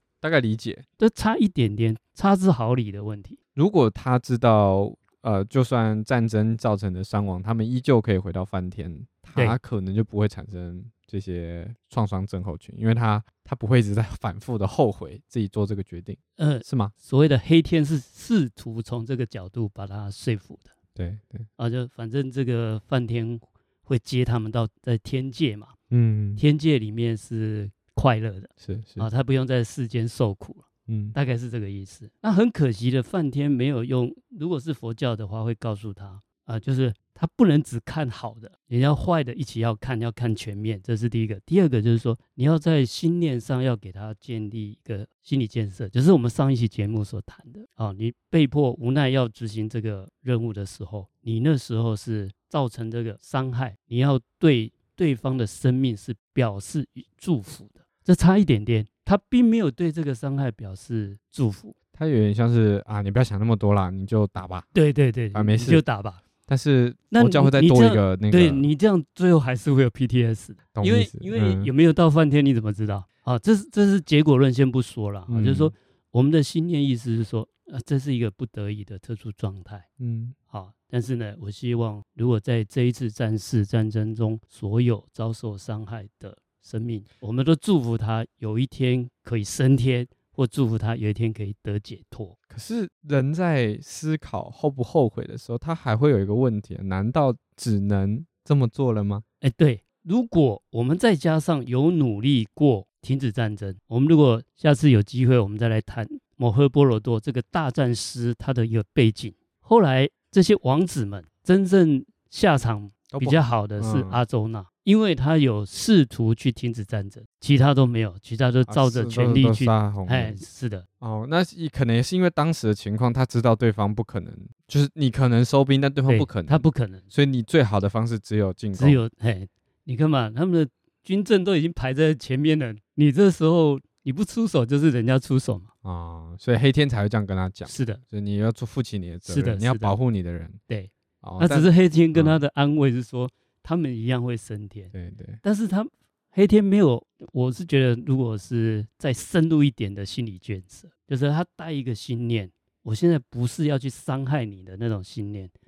大概理解。这差一点点，差之毫厘的问题。如果他知道，呃，就算战争造成的伤亡，他们依旧可以回到梵天，对他可能就不会产生这些创伤症候群，因为他他不会一直在 反复的后悔自己做这个决定，呃，是吗？所谓的黑天是试图从这个角度把他说服的对对，啊，就反正这个梵天会接他们到在天界嘛，嗯，天界里面是快乐的是是，啊，他不用在世间受苦了，嗯大概是这个意思。那很可惜的，梵天没有用，如果是佛教的话，会告诉他啊，就是。它不能只看好的，也要坏的一起要看，要看全面，这是第一个。第二个就是说，你要在心念上要给他建立一个心理建设，就是我们上一期节目所谈的啊。你被迫无奈要执行这个任务的时候，你那时候是造成这个伤害，你要对对方的生命是表示祝福的。这差一点点，他并没有对这个伤害表示祝福。他有点像是啊，你不要想那么多啦，你就打吧。对对对，啊没事你就打吧。但是那佛教会再你多一这样个那个，对你这样最后还是会有 PTS 的。懂因意为思因为嗯有没有到饭店，你怎么知道啊？这是这是结果论，先不说了、啊，就是说嗯我们的心念意思是说，啊，这是一个不得已的特殊状态。嗯好，但是呢，我希望如果在这一次战事战争中，所有遭受伤害的生命，我们都祝福他有一天可以升天，或祝福他有一天可以得解脱。可是人在思考后不后悔的时候，他还会有一个问题：难道只能这么做了吗？哎，对，如果我们再加上有努力过停止战争，我们如果下次有机会，我们再来谈摩诃波罗多这个大战师他的一个背景。后来这些王子们真正下场都不比较好的是嗯阿周那，因为他有试图去停止战争，其他都没有，其他都啊照着是权都力都去。杀红哎，人是的，哦，那是可能也是因为当时的情况，他知道对方不可能，就是你可能收兵，但对方对不可能，他不可能，所以你最好的方式只有进攻，只有哎，你看嘛，他们的军阵都已经排在前面了，你这时候你不出手就是人家出手嘛。啊、所以黑天才会这样跟他讲，是的，所以你要做负起你的责是任，的你要是的保护你的人。对，哦，那只但是黑天跟嗯他的安慰是说，他们一样会升天，对对，但是他黑天没有，我是觉得如果是再深入一点的心理建设，就是他带一个信念，我现在不是要去伤害你的那种信念